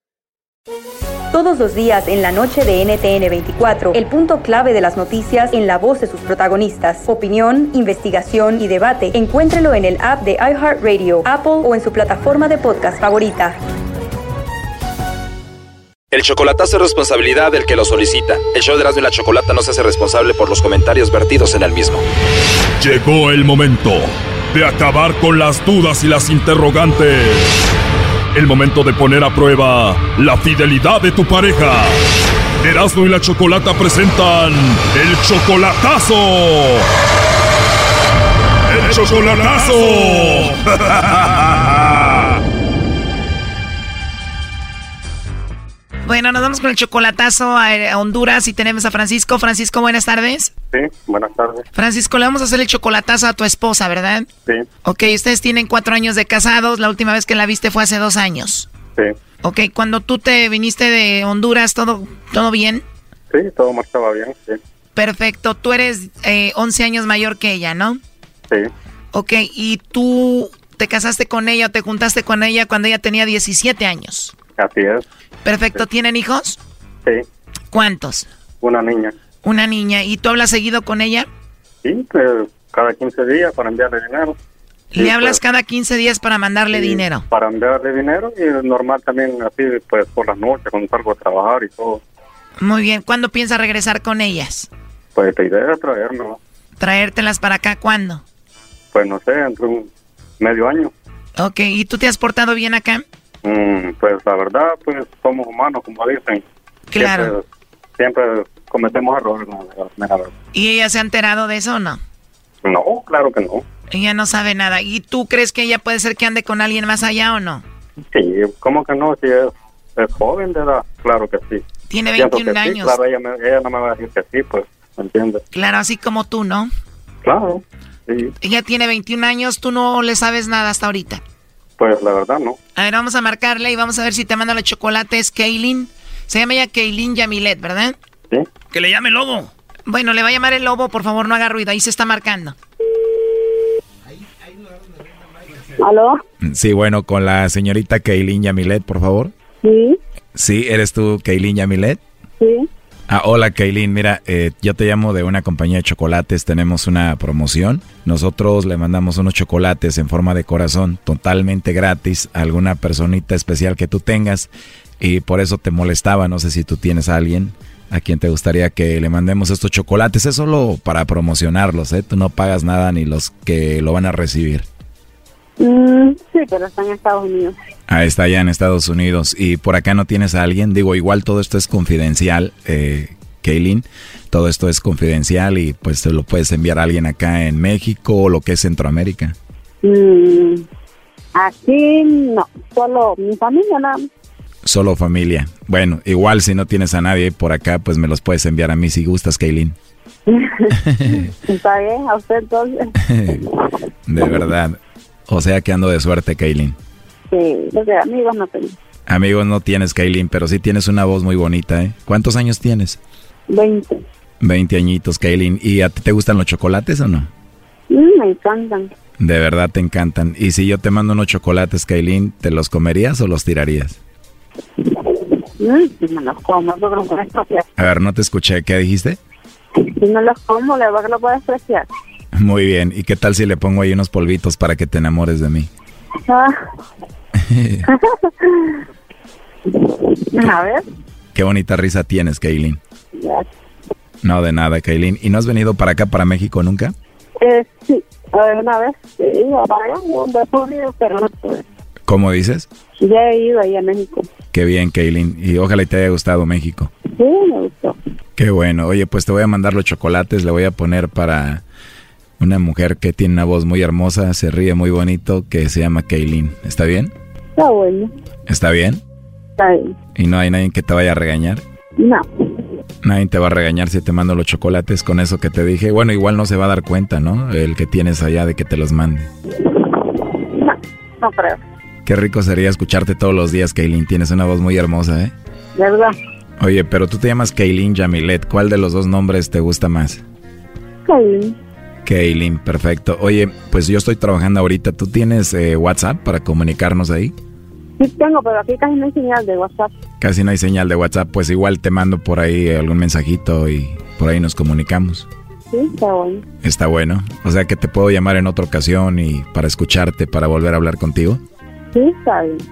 Todos los días en la noche de NTN 24, el punto clave de las noticias en la voz de sus protagonistas. Opinión, investigación y debate. Encuéntrelo en el app de iHeartRadio, Apple o en su plataforma de podcast favorita. El chocolatazo es responsabilidad del que lo solicita. El show de Erasmo y la Chocolata no se hace responsable por los comentarios vertidos en el mismo. Llegó el momento de acabar con las dudas y las interrogantes. El momento de poner a prueba la fidelidad de tu pareja. Erasmo y la Chocolata presentan el chocolatazo. El chocolatazo. Bueno, nos vamos con el chocolatazo a, a Honduras y tenemos a Francisco. Francisco, buenas tardes. Sí, buenas tardes. Francisco, le vamos a hacer el chocolatazo a tu esposa, ¿verdad? Sí, Ok, ustedes tienen cuatro años de casados. La última vez que la viste fue hace dos años. sí, Ok, cuando tú te viniste de Honduras, ¿todo, todo bien? sí, todo marchaba bien, sí, Perfecto. Tú eres eh, 11 años mayor que ella, ¿no? sí, Ok, y tú te casaste con ella o te juntaste con ella cuando ella tenía 17 años. así es, Perfecto. ¿Tienen hijos? sí, ¿Cuántos? una niña. Una niña. ¿Y tú hablas seguido con ella? Sí, eh, cada 15 días para enviarle dinero. Sí, ¿Le hablas pues, cada 15 días para mandarle sí, dinero? Para enviarle dinero y normal también así, pues por las noches cuando salgo a trabajar y todo. Muy bien. ¿Cuándo piensas regresar con ellas? Pues la idea es traernos, ¿Traértelas para acá cuándo? pues no sé, entre un medio año. Ok, ¿y tú te has portado bien acá? Mm, pues la verdad, pues somos humanos, como dicen. Claro. Siempre, pues, siempre cometemos errores, la verdad, la verdad. ¿Y ella se ha enterado de eso o no? No, claro que no. Ella no sabe nada. ¿Y tú crees que ella puede ser que ande con alguien más allá o no? Sí, ¿cómo que no? Si es, es joven de edad, claro que sí. Tiene Pienso 21 que sí, años. claro, ella, me- ella no me va a decir que sí, pues, ¿me entiendes? Claro, así como tú, ¿no? Claro, sí, Ella tiene 21 años, tú no le sabes nada hasta ahorita. pues la verdad no. A ver, vamos a marcarle y vamos a ver si te manda los chocolates, Kaylin. Se llama ella Kaylin Yamilet, ¿verdad? Sí, Que le llame lobo. Bueno, le va a llamar el lobo, por favor, no haga ruido, ahí se está marcando. ¿Aló? Sí, bueno, con la señorita Kaylin Yamilet, por favor. Sí, Sí, ¿eres tú Kaylin Yamilet? sí. Ah, hola Kaylin, mira, eh, yo te llamo de una compañía de chocolates, tenemos una promoción. Nosotros le mandamos unos chocolates en forma de corazón, totalmente gratis, a alguna personita especial que tú tengas. Y por eso te molestaba, no sé si tú tienes a alguien a quien te gustaría que le mandemos estos chocolates. Es solo para promocionarlos, ¿eh? Tú no pagas nada ni los que lo van a recibir. Mm, sí, pero está en Estados Unidos. Ah, está allá en Estados Unidos. Y por acá no tienes a alguien. Digo, igual todo esto es confidencial, eh, Kaylin. Todo esto es confidencial y pues te lo puedes enviar a alguien acá en México o lo que es Centroamérica. Mm, aquí no, solo mi familia nada más. Solo familia. Bueno, igual si no tienes a nadie por acá, pues me los puedes enviar a mí si gustas, Kaylin. Está bien, a usted entonces. De verdad. O sea que ando de suerte, Kaylin. Sí, porque este, amigos no tengo. Amigos, no tienes, Kaylin, pero sí tienes una voz muy bonita, ¿eh? ¿Cuántos años tienes? 20. Veinte añitos, Kaylin. ¿Y a ti te gustan los chocolates o no? Mm, me encantan. De verdad te encantan. Y si yo te mando unos chocolates, Kailin, ¿te los comerías o los tirarías? Mm, si no los como, porque los puedes preciar. A ver, no te escuché. ¿Qué dijiste? Si no los como, le va que los puedes preciar. Muy bien. ¿Y qué tal si le pongo ahí unos polvitos para que te enamores de mí? Ah. a ver. Qué bonita risa tienes, Kailin. No, de nada, Kailin. ¿Y no has venido para acá, para México nunca? Eh, sí, a ver, una vez sí, iba para allá, de público, pero no pude. ¿Cómo dices? Ya he ido ahí a México. Qué bien, Kailin. Y ojalá y te haya gustado México. Sí, me gustó. Qué bueno. Oye, pues te voy a mandar los chocolates. Le voy a poner para una mujer que tiene una voz muy hermosa, se ríe muy bonito, que se llama Kailin. ¿Está bien? Está bueno. ¿Está bien? está bien. ¿Y no hay nadie que te vaya a regañar? No, Nadie te va a regañar si te mando los chocolates con eso que te dije. Bueno, igual no se va a dar cuenta, ¿no? El que tienes allá de que te los mande. no, no creo. Qué rico sería escucharte todos los días, Kaylin. Tienes una voz muy hermosa, ¿eh? De verdad, Oye, pero tú te llamas Kaylin Jamilet. ¿Cuál de los dos nombres te gusta más? sí. Kaylin, perfecto. Oye, pues yo estoy trabajando ahorita. ¿Tú tienes eh, WhatsApp para comunicarnos ahí? Sí tengo, pero aquí casi no hay señal de WhatsApp. Casi no hay señal de WhatsApp, pues igual te mando por ahí algún mensajito y por ahí nos comunicamos. Sí, está bueno. Está bueno. O sea que te puedo llamar en otra ocasión y para escucharte, para volver a hablar contigo. Sí, está bien.